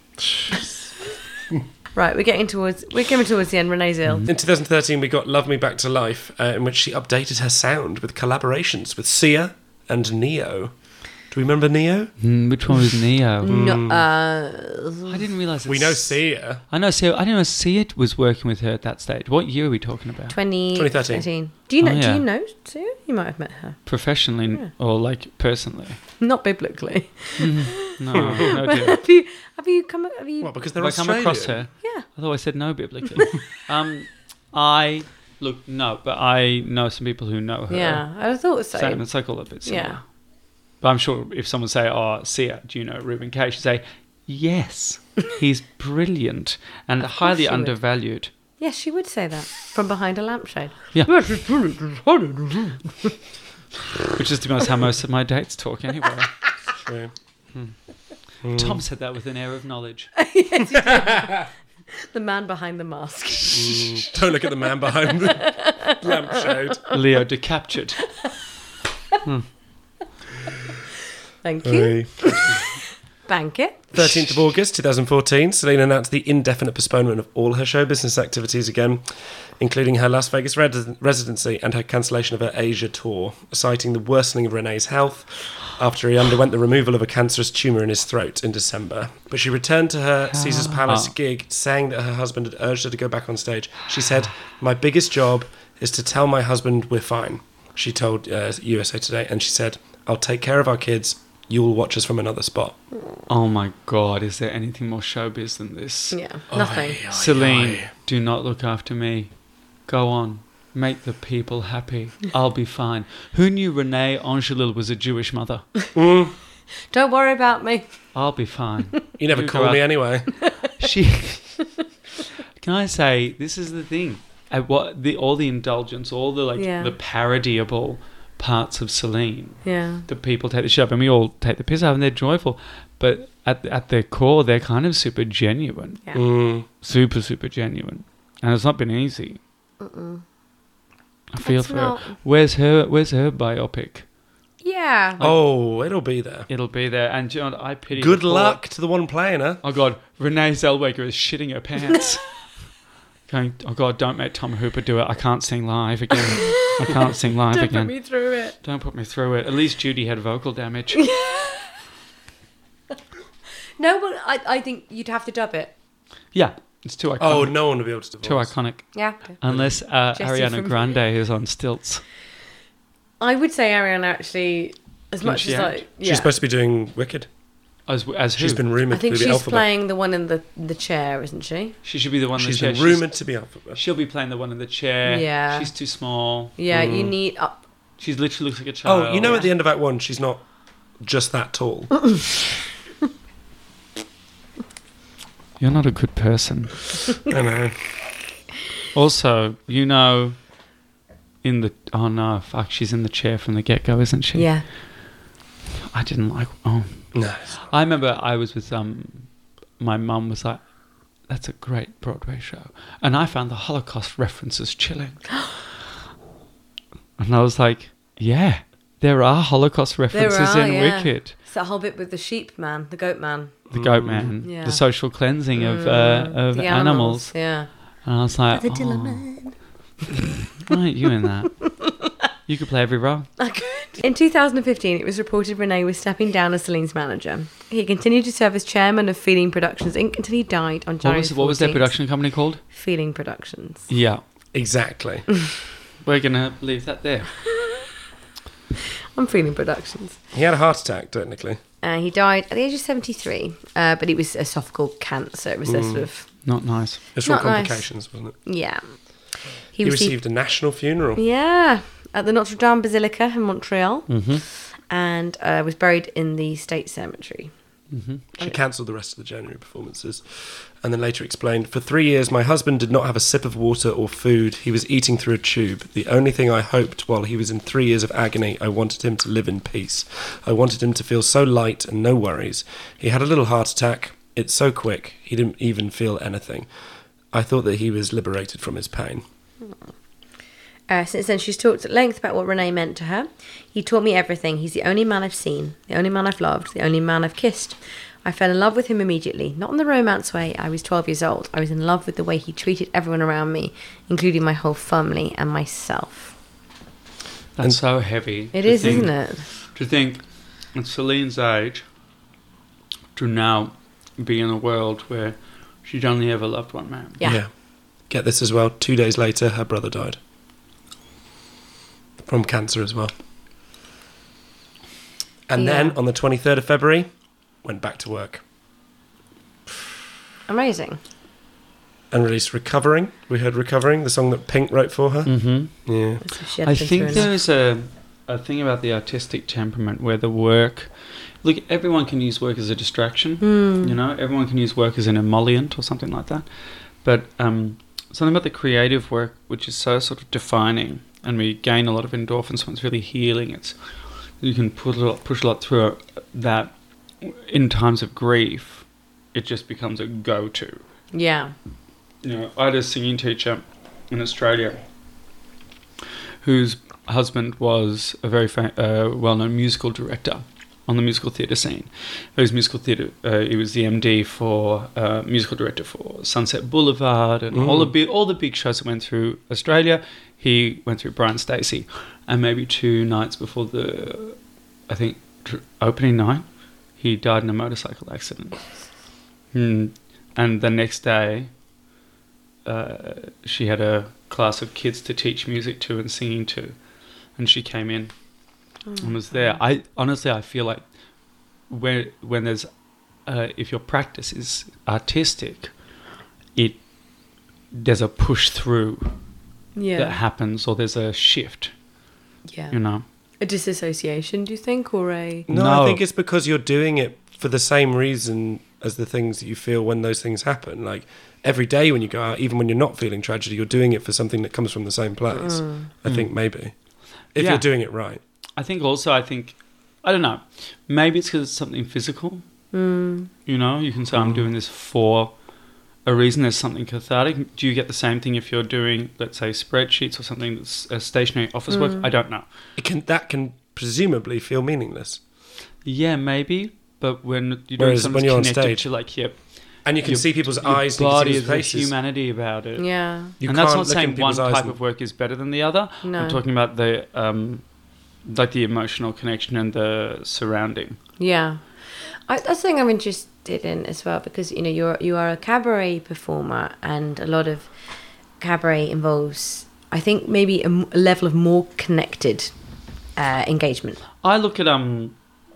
Right, we're getting towards we're getting towards the end. Renee's ill. Mm. Mm-hmm. In 2013, we got Love Me Back to Life, uh, in which she updated her sound with collaborations with Sia and Neo. Do we remember Neo? which one was Neo? No, uh, I didn't realize. We know Sia. I know. See, I didn't know Sia was working with her at that stage. What year are we talking about? 20, 2013. 13. Do you know? Oh, yeah. Do you know? Sue? You might have met her, Professionally or like personally? not biblically. No, no dear. have you? Have you come? Have you? Well, because they're Have I come Australian. across her? Yeah. Although I said no biblically. um, I look no, but I know some people who know her. Yeah, I thought so. Same. It's like all a bit similar. Yeah. But I'm sure if someone say, "Oh, Sia, do you know Ruben K?" She'd say, "Yes, he's brilliant and highly she would. undervalued." Yes, she would say that from behind a lampshade. Which is, to be honest, how most of my dates talk anyway. True. Tom said that with an air of knowledge. The man behind the mask. Don't look at the man behind the lampshade. Leo decaptured. Thank you. Hey. Bank it. 13th of August 2014, Selena announced the indefinite postponement of all her show business activities again, including her Las Vegas res- residency and her cancellation of her Asia tour, citing the worsening of Renee's health after he underwent the removal of a cancerous tumour in his throat in December. But she returned to her Caesar's Palace gig, saying that her husband had urged her to go back on stage. She said, My biggest job is to tell my husband we're fine, she told uh, USA Today. And she said, I'll take care of our kids. You'll watch us from another spot. Oh my God, is there anything more showbiz than this? Yeah, Oh, nothing. Aye, aye, Celine, aye. do not look after me. Go on. Make the people happy. I'll be fine. Who knew Renee Angelil was a Jewish mother? Don't worry about me. I'll be fine. You never You go call me out- anyway. she. Can I say this is the thing? At what the all the indulgence, all the like Yeah. the parodyable parts of Celine Yeah. that people take the shit up, and we all take the piss out, and they're joyful, but at at their core, they're kind of super genuine, Yeah. Mm. super super genuine, and it's not been easy. I feel It's for not- her. Where's her? Where's her biopic? Yeah. Oh, it'll be there. It'll be there. And John, I pity. Good the poor- luck to the one playing her. Oh God, Renee Zellweger is shitting her pants. Going, oh God, don't make Tom Hooper do it. I can't sing live again. I can't sing live Don't again. put me through it. Don't put me through it. At least Judy had vocal damage. No, but I, I think you'd have to dub it. yeah, it's too iconic. Oh, no one will be able to Too divorce. iconic. Yeah. Unless uh, Jesse Ariana from- Grande is on stilts. I would say Ariana actually, as much she as act? I. Yeah. She's supposed to be doing Wicked. As, as who? She's been rumored I think to be she's Alphabet. playing the one in the, the chair, isn't she? she should be the one in the She's chair. been rumored to be Alphabet. she'll be playing the one in the chair. Yeah. She's too small. Yeah, you need. Uh, She's literally looks like a child. Oh, you know, at the end of Act One, she's not just that tall. You're not a good person. I know. Also, you know, in the oh no, fuck, she's in the chair from the get go, isn't she? yeah. I didn't like. Oh, No. I remember I was with um, my mum was like, "That's a great Broadway show," and I found the Holocaust references chilling. and I was like, "Yeah, there are Holocaust There references are. in yeah. Wicked, It's that whole bit with the sheep man, the goat man. the Goat Man, Yeah. Mm. the social cleansing of uh, of the animals. Yeah. And I was like, the oh, why aren't you in that? You could play every role. In 2015, it was reported Renee was stepping down as Celine's manager. He continued to serve as chairman of Feeling Productions Inc. until he died on What January. was, what was their 14th. production company called? Feeling Productions. Yeah. Exactly. Mm. We're going to leave that there. I'm Feeling Productions. He had a heart attack, technically. Uh, he died at the age of 73, uh, but it was esophageal cancer. It was Mm. a sort of Not nice. It's all Not nice. complications, wasn't it? yeah. He received a national funeral. yeah at the Notre Dame Basilica in Montreal, Mm-hmm. and uh, was buried in the state cemetery. She cancelled the rest of the January performances and then later explained For three years, my husband did not have a sip of water or food. He was eating through a tube. The only thing I hoped while he was in three years of agony, I wanted him to live in peace. I wanted him to feel so light and no worries. He had a little heart attack. It's so quick, he didn't even feel anything. I thought that he was liberated from his pain. Uh, since then, she's talked at length about what Renee meant to her. He taught me everything. He's the only man I've seen, the only man I've loved, the only man I've kissed. I fell in love with him immediately, not in the romance way. I was 12 years old. I was in love with the way he treated everyone around me, including my whole family and myself. That's so heavy. It to is, think- isn't it? To think at Celine's age to now be in a world where she'd only ever loved one man. Yeah. Get this as well. Two days later, her brother died from cancer as well. And Yeah. then on the 23rd of February, went back to work Amazing. and released Recovering. We heard Recovering, the song that Pink wrote for her. Mm-hmm. Yeah. That's what she had I been think through there is a, a thing about the artistic temperament where the work. Look, everyone can use work as a distraction. You know, everyone can use work as an emollient or something like that. But um, something about the creative work, which is so sort of defining, and we gain a lot of endorphins when it's really healing. It's you can put a lot, push a lot through it, that. In times of grief, it just becomes a go-to now. Yeah. you know, I had a singing teacher in Australia whose husband was a very fa- uh, well-known musical director on the musical theatre scene. He was musical theatre. Uh, he was the MD for uh, musical director for Sunset Boulevard and all the big, all the big shows that went through Australia. He went through Brian Stacey, and maybe two nights before the, I think dr- opening night, he died in a motorcycle accident. Hmm. And the next day, uh, she had a class of kids to teach music to and singing to, and she came in and was there. I honestly, I feel like when when there's uh, if your practice is artistic, it there's a push through that Yeah. happens, or there's a shift. Yeah. You know. A disassociation, do you think, or a No, No. I think it's because you're doing it for the same reason as the things that you feel when those things happen. Like every day when you go out, even when you're not feeling tragedy, you're doing it for something that comes from the same place. I think maybe. If Mm. Yeah. you're doing it right. I think also I think I don't know. Maybe it's because it's something physical. Mm. You know, you can say Mm. I'm doing this for a reason. There's something cathartic. Do you get the same thing if you're doing, let's say, spreadsheets or something that's uh, stationary office Mm. work? I don't know. It can that can presumably feel meaningless. Yeah, maybe. But when you're doing Whereas something when you're on connected stage, to like your, And you can your- see people's your eyes, you can see body, people's there's faces. humanity about it. yeah. You and that's can't not look in saying one people's eyes type and- of work is better than the other. No. I'm talking about the um, like the emotional connection and the surrounding. Yeah. I, that's something I'm interested in as well because you know you're you are a cabaret performer and a lot of cabaret involves I think maybe a, m- a level of more connected uh, engagement. I look at um,